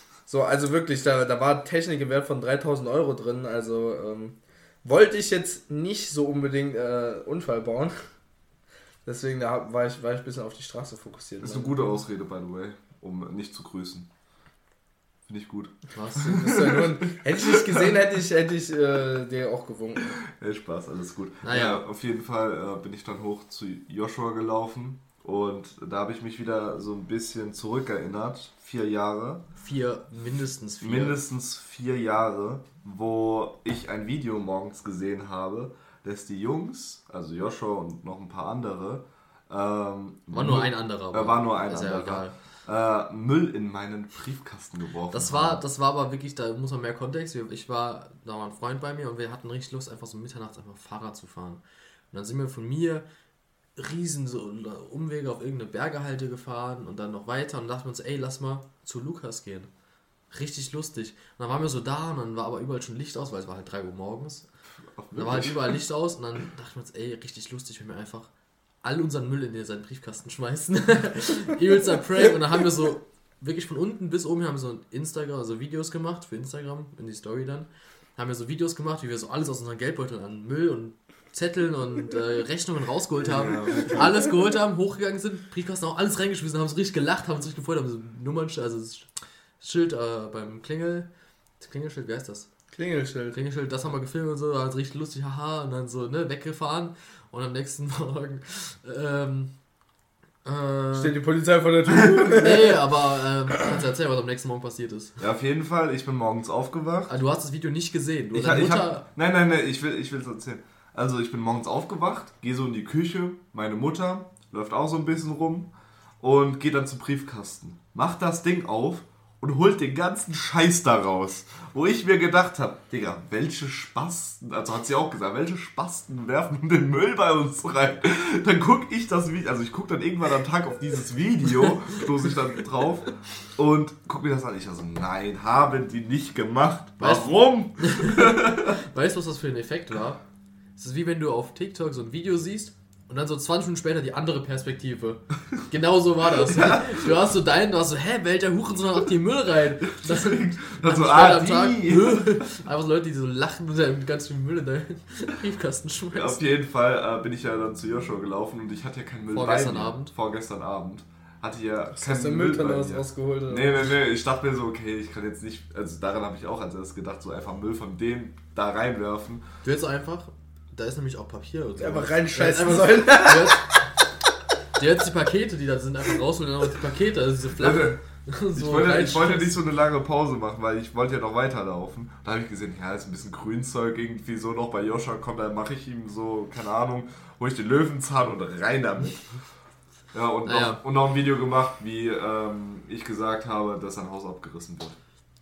so, also wirklich, da, da war Technik im Wert von 3000 Euro drin. Also ähm, wollte ich jetzt nicht so unbedingt äh, Unfall bauen. Deswegen da war ich, war ich ein bisschen auf die Straße fokussiert. Ist eine gute Ausrede, by the way, um nicht zu grüßen. Finde ich gut. Was? Hätte ich nicht gesehen, hätte ich, hätte ich äh, dir auch gewunken. Hey, Spaß, alles gut. Naja. Ja, auf jeden Fall äh, bin ich dann hoch zu Joshua gelaufen und da habe ich mich wieder so ein bisschen zurückerinnert. Vier Jahre, Vier, mindestens vier. mindestens vier Jahre, wo ich ein Video morgens gesehen habe, dass die Jungs, also Joshua und noch ein paar andere, ähm, War nur ein anderer. Äh, war nur ein ja anderer. egal. äh, Müll in meinen Briefkasten geworfen. Das war, haben. das war aber wirklich, da muss man mehr Kontext. Ich war, da war ein Freund bei mir und wir hatten richtig Lust, einfach so mitternachts einfach Fahrrad zu fahren. Und dann sind wir von mir riesen so Umwege auf irgendeine Bergehalte gefahren und dann noch weiter und dachten uns, ey, lass mal zu Lukas gehen. Richtig lustig. Und dann waren wir so da und dann war aber überall schon Licht aus, weil es war halt 3 Uhr morgens. Da war halt überall Licht aus und dann dachten wir uns, ey, richtig lustig, wenn wir einfach all unseren Müll in den seinen Briefkasten schmeißen. Übelster Prank. Und dann haben wir so wirklich von unten bis oben haben wir so ein Instagram, also Videos gemacht für Instagram, in die Story dann. Haben wir so Videos gemacht, wie wir so alles aus unseren Geldbeuteln an Müll und Zetteln und äh, Rechnungen rausgeholt haben. alles geholt haben, hochgegangen sind, Briefkasten auch alles reingeschmissen, haben so richtig gelacht, haben uns richtig gefreut, haben so Nummern, also Schild äh, beim Klingel, das Klingelschild, wie heißt das? Klingelschild. Klingelschild, das haben wir gefilmt und so, war richtig lustig, haha, und dann so, ne, weggefahren und am nächsten Morgen, ähm, äh, Steht die Polizei vor der Tür. nee, aber, ähm, kannst du erzählen, was am nächsten Morgen passiert ist. Ja, auf jeden Fall, ich bin morgens aufgewacht. Ah, du hast das Video nicht gesehen, du, Ich, deine ich Mutter, hab, nein, nein, nein, ich will ich es erzählen. Also ich bin morgens aufgewacht, gehe so in die Küche, meine Mutter läuft auch so ein bisschen rum und geht dann zum Briefkasten. Macht das Ding auf und holt den ganzen Scheiß da raus. Wo ich mir gedacht habe, Digga, welche Spasten, also hat sie auch gesagt, welche Spasten werfen den Müll bei uns rein? Dann guck ich das Video, also ich gucke dann irgendwann am Tag auf dieses Video, stoße ich dann drauf und guck mir das an. Ich so, nein, haben die nicht gemacht. Warum? weißt du, was das für ein Effekt war? Es ist wie wenn du auf TikTok so ein Video siehst und dann so 20 Minuten später die andere Perspektive. Genau so war das. Du hast so deinen, du hast so, hä, welcher Hurensohn hat die Müll rein? Das sind so, ah, am Tag. Einfach so Leute, die so lachen und dann ganz viel Müll in deinen Briefkasten schmeißen. Auf jeden Fall äh, bin ich ja dann zu Joshua gelaufen und ich hatte ja keinen Müll Vorgestern bei mir. Abend? Vorgestern Abend. Hatte ja Hast keinen du den Müll Mülltonne mir. rausgeholt? Oder? Nee, nee, nee. Ich dachte mir so, okay, ich kann jetzt nicht, also daran habe ich auch als erstes gedacht, so einfach Müll von dem da reinwerfen. Du hättest einfach, da ist nämlich auch Papier und so. Einfach reinscheißen sollen. Der hat die Pakete, die da sind, einfach raus und dann noch die Pakete, also diese Flaschen. Ich, wollte, ich wollte nicht so eine lange Pause machen, weil ich wollte ja noch weiterlaufen. Da habe ich gesehen, ja, ist ein bisschen Grünzeug irgendwie so noch bei Joscha kommt, dann mache ich ihm so, keine Ahnung, hole ich den Löwenzahn und rein damit. Ja, und, noch, Naja. und noch ein Video gemacht, wie ähm, ich gesagt habe, dass sein Haus abgerissen wird.